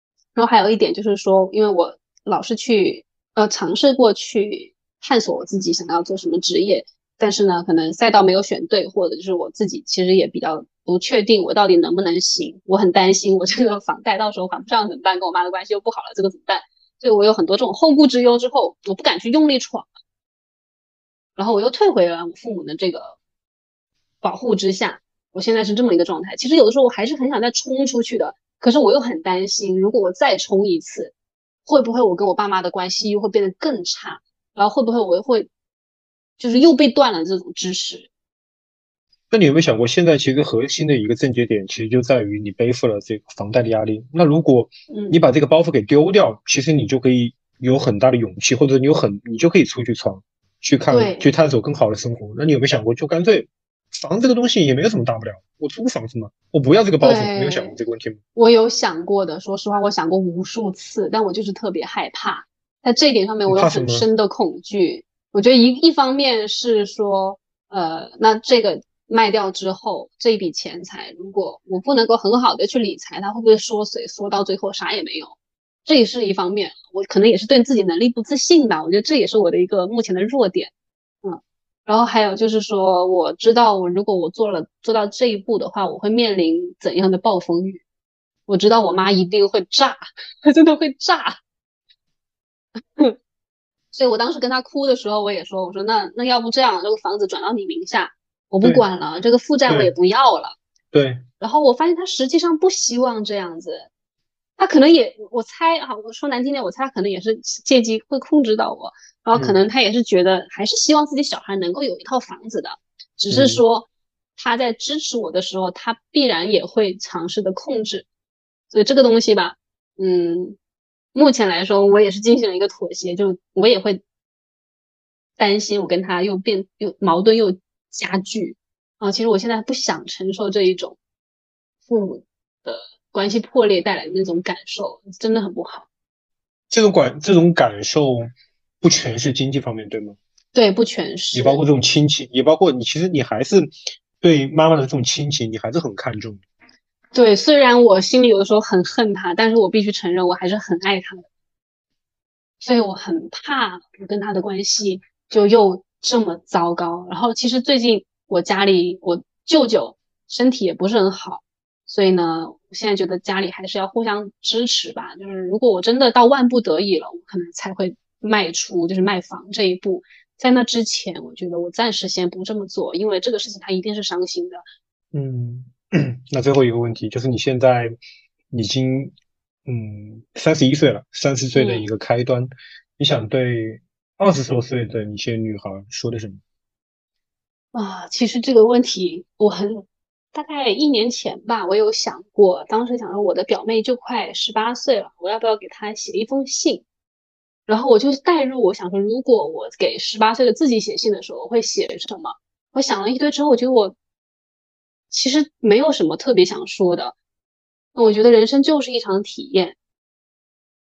然后还有一点就是说，因为我老是去呃尝试过去。探索我自己想要做什么职业，但是呢，可能赛道没有选对，或者就是我自己其实也比较不确定我到底能不能行。我很担心我这个房贷到时候还不上怎么办？跟我妈的关系又不好了，这个怎么办？所以我有很多这种后顾之忧，之后我不敢去用力闯，然后我又退回了我父母的这个保护之下。我现在是这么一个状态。其实有的时候我还是很想再冲出去的，可是我又很担心，如果我再冲一次，会不会我跟我爸妈的关系又会变得更差？然后会不会我会，就是又被断了这种支持？那你有没有想过，现在其实核心的一个症结点，其实就在于你背负了这个房贷的压力。那如果你把这个包袱给丢掉，其实你就可以有很大的勇气，或者你有很你就可以出去闯，去看，去探索更好的生活。那你有没有想过，就干脆房这个东西也没有什么大不了，我租房子嘛，我不要这个包袱。没有想过这个问题吗？我有想过的，说实话，我想过无数次，但我就是特别害怕。在这一点上面，我有很深的恐惧。我觉得一一方面是说，呃，那这个卖掉之后，这一笔钱财，如果我不能够很好的去理财，它会不会缩水，缩到最后啥也没有？这也是一方面。我可能也是对自己能力不自信吧。我觉得这也是我的一个目前的弱点。嗯，然后还有就是说，我知道我如果我做了做到这一步的话，我会面临怎样的暴风雨？我知道我妈一定会炸，她 真的会炸。所以我当时跟她哭的时候，我也说，我说那那要不这样，这个房子转到你名下，我不管了，这个负债我也不要了。对。然后我发现她实际上不希望这样子，他可能也，我猜哈，我说难听点，我猜他可能也是借机会控制到我，然后可能他也是觉得还是希望自己小孩能够有一套房子的，只是说他在支持我的时候，他必然也会尝试的控制，所以这个东西吧，嗯。目前来说，我也是进行了一个妥协，就我也会担心我跟他又变又矛盾又加剧啊。其实我现在不想承受这一种父母的关系破裂带来的那种感受，真的很不好。这种感这种感受不全是经济方面，对吗？对，不全是。也包括这种亲情，也包括你其实你还是对妈妈的这种亲情，你还是很看重。对，虽然我心里有的时候很恨他，但是我必须承认，我还是很爱他的。所以我很怕我跟他的关系就又这么糟糕。然后其实最近我家里我舅舅身体也不是很好，所以呢，我现在觉得家里还是要互相支持吧。就是如果我真的到万不得已了，我可能才会迈出就是卖房这一步。在那之前，我觉得我暂时先不这么做，因为这个事情他一定是伤心的。嗯。那最后一个问题就是，你现在已经嗯三十一岁了，三十岁的一个开端，你想对二十多岁的一些女孩说的什么？啊，其实这个问题我很大概一年前吧，我有想过，当时想说我的表妹就快十八岁了，我要不要给她写一封信？然后我就代入，我想说，如果我给十八岁的自己写信的时候，我会写什么？我想了一堆之后，我觉得我。其实没有什么特别想说的，那我觉得人生就是一场体验，